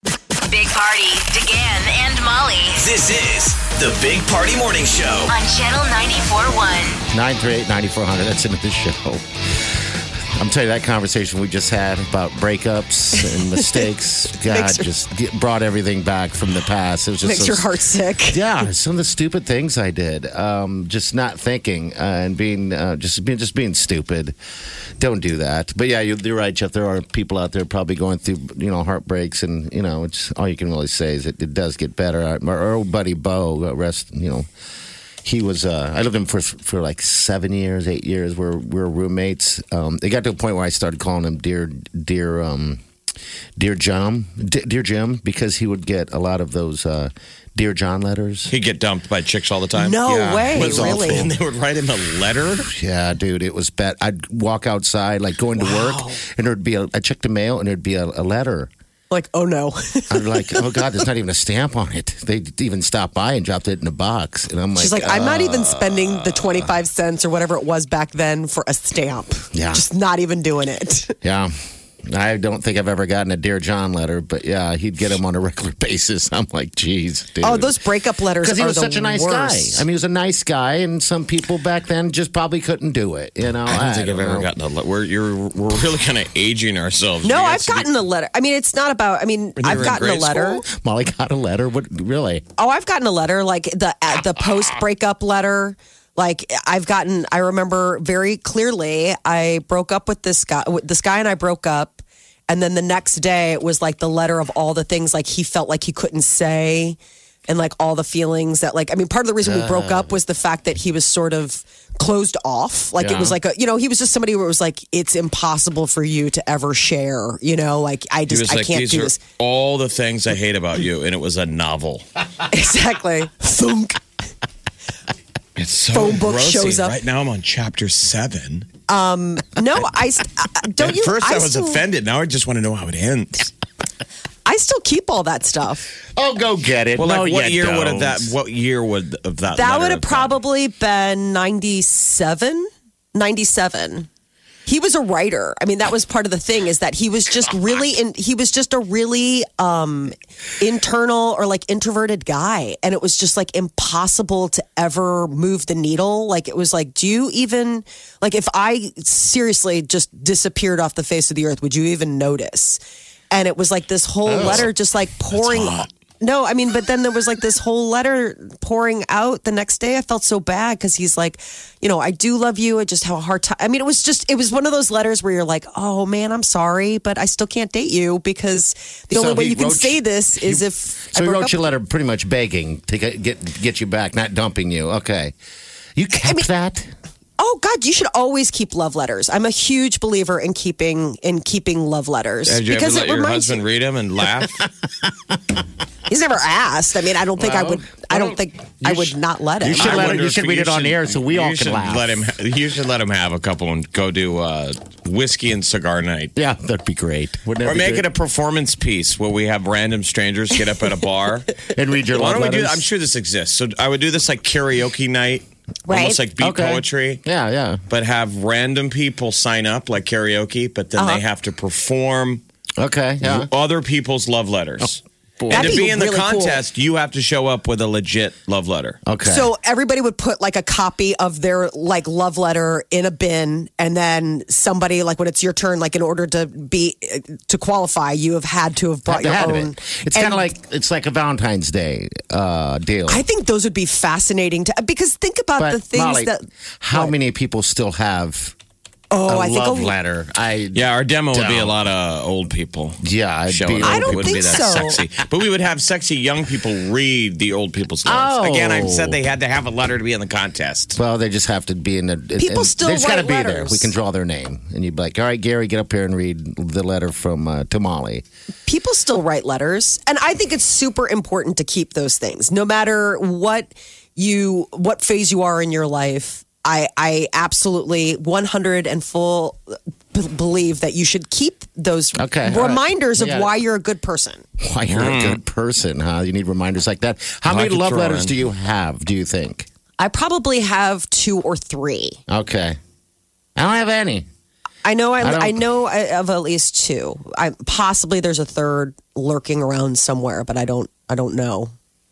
Big Party, DeGan and Molly This is the Big Party Morning Show. on Channel 94.1. 938 9400. That's into the show. I'm telling you, that conversation we just had about breakups and mistakes, God, just get- brought everything back from the past. It was just Makes so- your heart sick. Yeah, some of the stupid things I did, um, just not thinking uh, and being uh, just being just being stupid. Don't do that. But yeah, you're, you're right, Jeff. There are people out there probably going through you know heartbreaks, and you know it's all you can really say is it, it does get better. Our, our old buddy Bo, uh, rest you know. He was. Uh, I lived with him for for like seven years, eight years. We're we're roommates. Um, it got to a point where I started calling him dear dear um, dear John, D- dear Jim, because he would get a lot of those uh, dear John letters. He'd get dumped by chicks all the time. No way, Was awful. really. And they would write him a letter. Yeah, dude, it was bad. I'd walk outside, like going to work, and there'd be a, I checked the mail, and there'd be a, a letter. Like, oh no. I'm like, oh god, there's not even a stamp on it. They even stopped by and dropped it in a box, and I'm like, She's like, I'm not even spending the 25 cents or whatever it was back then for a stamp. Yeah. Just not even doing it. yeah. I don't think I've ever gotten a dear John letter, but yeah, he'd get them on a regular basis. I'm like, jeez, dude. Oh, those breakup letters because he are was the such a nice worst. guy. I mean, he was a nice guy, and some people back then just probably couldn't do it. You know, I don't think I've ever know. gotten a letter. We're, you're, we're really kind of aging ourselves. no, You I've guys- gotten a letter. I mean, it's not about. I mean, When you I've were in gotten a grade letter. school? Molly got a letter. What really? Oh, I've gotten a letter like the uh, the post breakup letter. Like I've gotten, I remember very clearly. I broke up with this guy. with This guy and I broke up, and then the next day it was like the letter of all the things like he felt like he couldn't say, and like all the feelings that like I mean, part of the reason we broke up was the fact that he was sort of closed off. Like it was Yeah. like a you know he was just somebody where it was like it's impossible for you to ever share. You know, like I He just was I like, can't these do are this all the things I hate about you. And it was a novel. exactly. Thunk. It's so Phone book engrossing. shows up. Right now I'm on chapter seven. No, I, st- I- don't. At you, first I, was still, offended. Now I just want to know how it ends. I still keep all that stuff. Oh, go get it. Well, like No, what you year would don't. have that? What year would of That that? letter would have been? probably been 97? 97. He was a writer. I mean, that was part of the thing is that he was just really in, he was just a really um internal or like introverted guy and it was just like impossible to ever move the needle. Like it was like do you even like if I seriously just disappeared off the face of the earth, would you even notice? And it was like this whole Oh. letter just like pouring No, I mean, but then there was like this whole letter pouring out the next day. I felt so bad because he's like, you know, I do love you. I just have a hard time. I mean, it was just, it was one of those letters where you're like, oh man, I'm sorry, but I still can't date you because the So only way he you can wrote say you- this is if. So he I broke wrote up you a letter pretty much begging to get get, get you back, not dumping you. Okay. You kept that? Oh God, you should always keep love letters. I'm a huge believer in keeping in keeping love letters Did you ever because let it your reminds husband read him and laugh? you. He's never asked. I mean, I don't think I Well, would. I don't think I would not let you him. should I let it- wonder you if should read it on air so we you all can should laugh. Let him. You should let him have a couple and go do uh, whiskey and cigar night, Yeah, that'd be great. Wouldn't or be make it great? a performance piece where we have random strangers get up at a bar. and read your Why love don't we do? letters. I'm sure this exists. So I would do this like karaoke night, Right. almost like beat Okay. poetry. Yeah, yeah. But have random people sign up like karaoke, but then Uh-huh. they have to perform Okay, yeah. Oh, other people's love letters. and to That'd be, be in the really cool. contest, you have to show up with a legit love letter. Okay. So everybody would put like a copy of their like love letter in a bin, and then somebody like when it's your turn, like in order to be to qualify, you have had to have brought Have to your have own. it. It's kind And of like it's like a Valentine's Day uh, deal. I think those would be fascinating to because think about but the things Molly, that how what? many people still have Oh, I I think love a- letter. I Yeah, our demo would be a Don't. lot of old people. Yeah, I'd showing be- up. I don't it wouldn't be think that so. sexy. But we would have sexy young people read the old people's letters. Oh. Again, I said they had to have a letter to be in the contest. Well, they just have to be in the. People and still They just gotta write be there. letters. We can draw their name, and you'd be like, "All right, Gary, get up here and read the letter from uh, to Molly." people still write letters and i think it's super important to keep those things no matter what you what phase you are in your life i i absolutely 100 and full b- believe that you should keep those Okay, all right. reminders We got of it. why you're a good person Why you're a good person, huh? You need reminders like that. How Hmm. I many like a love letters drawing. do you have? Do you think? i probably have two or three Okay, I don't have any. i know i, I don't- I, know I- of at least two i possibly there's a third lurking around somewhere but i don't i don't know